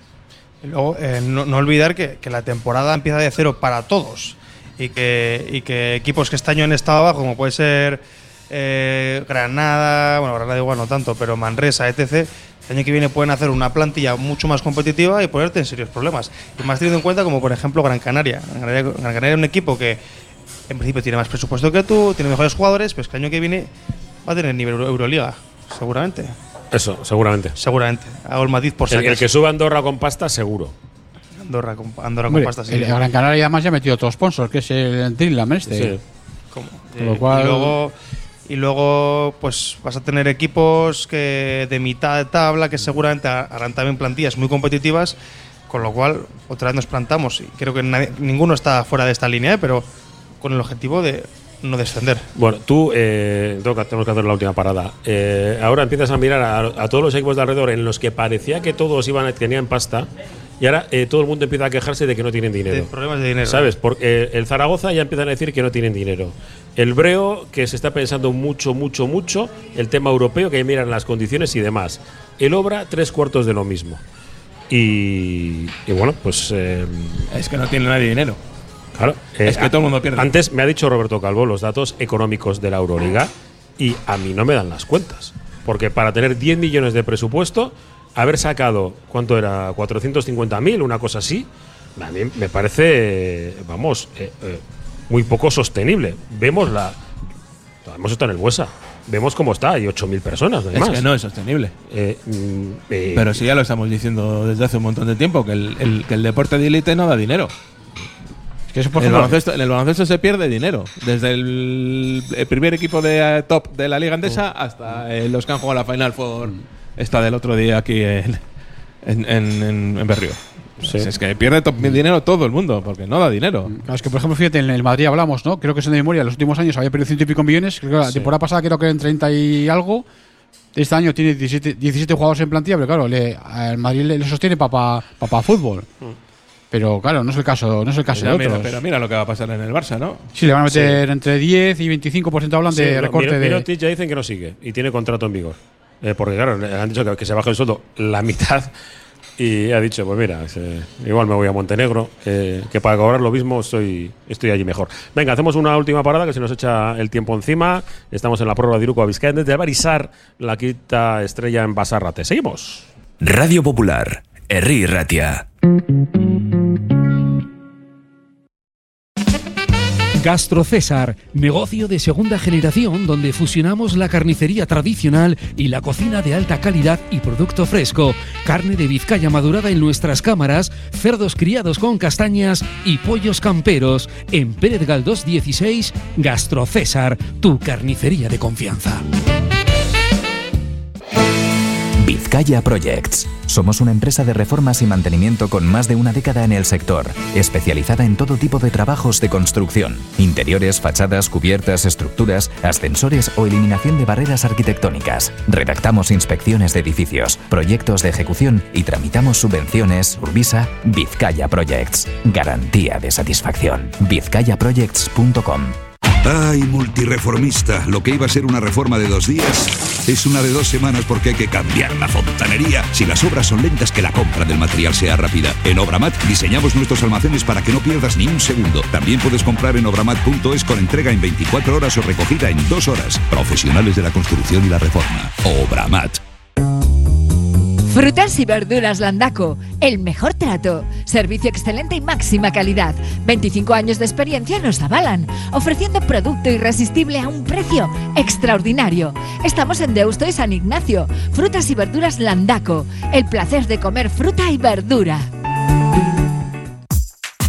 Luego, eh, no, olvidar que, que la temporada empieza de cero para todos. Y que, y que equipos que este año han estado abajo, como puede ser eh, Granada, bueno, Granada igual no tanto, pero Manresa, etc., el año que viene pueden hacer una plantilla mucho más competitiva y ponerte en serios problemas. Y más teniendo en cuenta, como por ejemplo Gran Canaria. Gran Canaria, es un equipo que en principio tiene más presupuesto que tú, tiene mejores jugadores, pero es que el año que viene va a tener nivel Euro- Euroliga, seguramente. Eso, seguramente. Seguramente. Hago el matiz por si El, que suba Andorra con pasta, seguro. Andorra con, Andorra hombre, con pasta, sí. el Gran Canaria además ya ha metido otro sponsor, que es el Dreamland este. Sí. Como- Con lo eh, cual- y luego y luego pues vas a tener equipos que de mitad de tabla que seguramente harán también plantillas muy competitivas con lo cual otra vez nos plantamos y creo que nadie- ninguno está fuera de esta línea ¿eh? pero con el objetivo de no descender Bueno, tú, eh, tengo que- tenemos que hacer la última parada. Eh, ahora empiezas a mirar a, a todos los equipos de alrededor en los que parecía que todos iban a, tenían pasta y ahora eh, todo el mundo empieza a quejarse de que no tienen dinero. de problemas de dinero ¿Sabes? Porque el Zaragoza ya empiezan a decir que no tienen dinero. El Breo, que se está pensando mucho, mucho, mucho, el tema europeo, que miran las condiciones y demás. El Obra, tres cuartos de lo mismo. Y, y bueno, pues. eh, Es que no tiene nadie dinero. Claro, eh, Es que todo el mundo pierde. Antes me ha dicho Roberto Calvo los datos económicos de la Euroliga y a mí no me dan las cuentas. Porque para tener 10 millones de presupuesto, haber sacado, ¿cuánto era? 450.000, una cosa así, a mí me parece, vamos, eh, eh, muy poco sostenible. Vemos la. Hemos estado en el Buesa. Vemos cómo está, hay 8.000 personas, no hay Es más. que no es sostenible. Eh, mm, eh, Pero sí, ya lo estamos diciendo desde hace un montón de tiempo, que el, el- que el deporte de élite no da dinero. Es que eso por En el, ejemplo, baloncesto, en el baloncesto se pierde dinero. Desde el, el primer equipo de eh, top de la Liga Andesa hasta eh, los que han jugado la Final Four esta del otro día aquí en, en, en, en- Berrío. Sí. Es que pierde top- dinero todo el mundo, porque no da dinero. Claro, es que por ejemplo, fíjate, en el Madrid hablamos, ¿no? Creo que es de memoria, en los últimos años había perdido ciento y pico millones. Creo que la Sí. temporada pasada creo que eran 30 y algo. Este año tiene 17, 17 jugadores en plantilla, pero claro, le, al Madrid le, le sostiene para pa, fútbol. Pero claro, no es el caso, no es el caso Pero de mira, otros. pero mira lo que va a pasar en el Barça, ¿no? sí, le van a meter entre 10 y 25% hablan Sí, de no, recorte Miro- de. Mirotic ya dicen que no sigue y tiene contrato en vigor. Eh, porque, claro, han dicho que, que se baje el sueldo la mitad y ha dicho, pues mira, se- igual me voy a Montenegro, que, que para cobrar lo mismo estoy, estoy allí mejor. Venga, hacemos una última parada que se nos echa el tiempo encima. Estamos en la prórroga de Iruko a Vizcaya desde Barisar, la quinta estrella en Basarrate. Seguimos. Radio Popular, Herri Ratia. Gastro César, negocio de segunda generación donde fusionamos la carnicería tradicional y la cocina de alta calidad y producto fresco. Carne de Vizcaya madurada en nuestras cámaras, cerdos criados con castañas y pollos camperos. En Pérez Galdós 16, Gastro César, tu carnicería de confianza. Vizcaya Projects. Somos una empresa de reformas y mantenimiento con más de una década en el sector, especializada en todo tipo de trabajos de construcción, interiores, fachadas, cubiertas, estructuras, ascensores o eliminación de barreras arquitectónicas. Redactamos inspecciones de edificios, proyectos de ejecución y tramitamos subvenciones. Urbisa Vizcaya Projects. Garantía de satisfacción. vizcayaprojects.com. Ay, multireformista, lo que iba a ser una reforma de dos días es una de dos semanas porque hay que cambiar la fontanería. Si las obras son lentas, que la compra del material sea rápida. En Obramat diseñamos nuestros almacenes para que no pierdas ni un segundo. También puedes comprar en obramat.es con entrega en 24 horas o recogida en dos horas. Profesionales de la construcción y la reforma. Obramat. Frutas y verduras Landaco, el mejor trato, servicio excelente y máxima calidad. 25 años de experiencia nos avalan, ofreciendo producto irresistible a un precio extraordinario. Estamos en Deusto y San Ignacio. Frutas y verduras Landaco, el placer de comer fruta y verdura.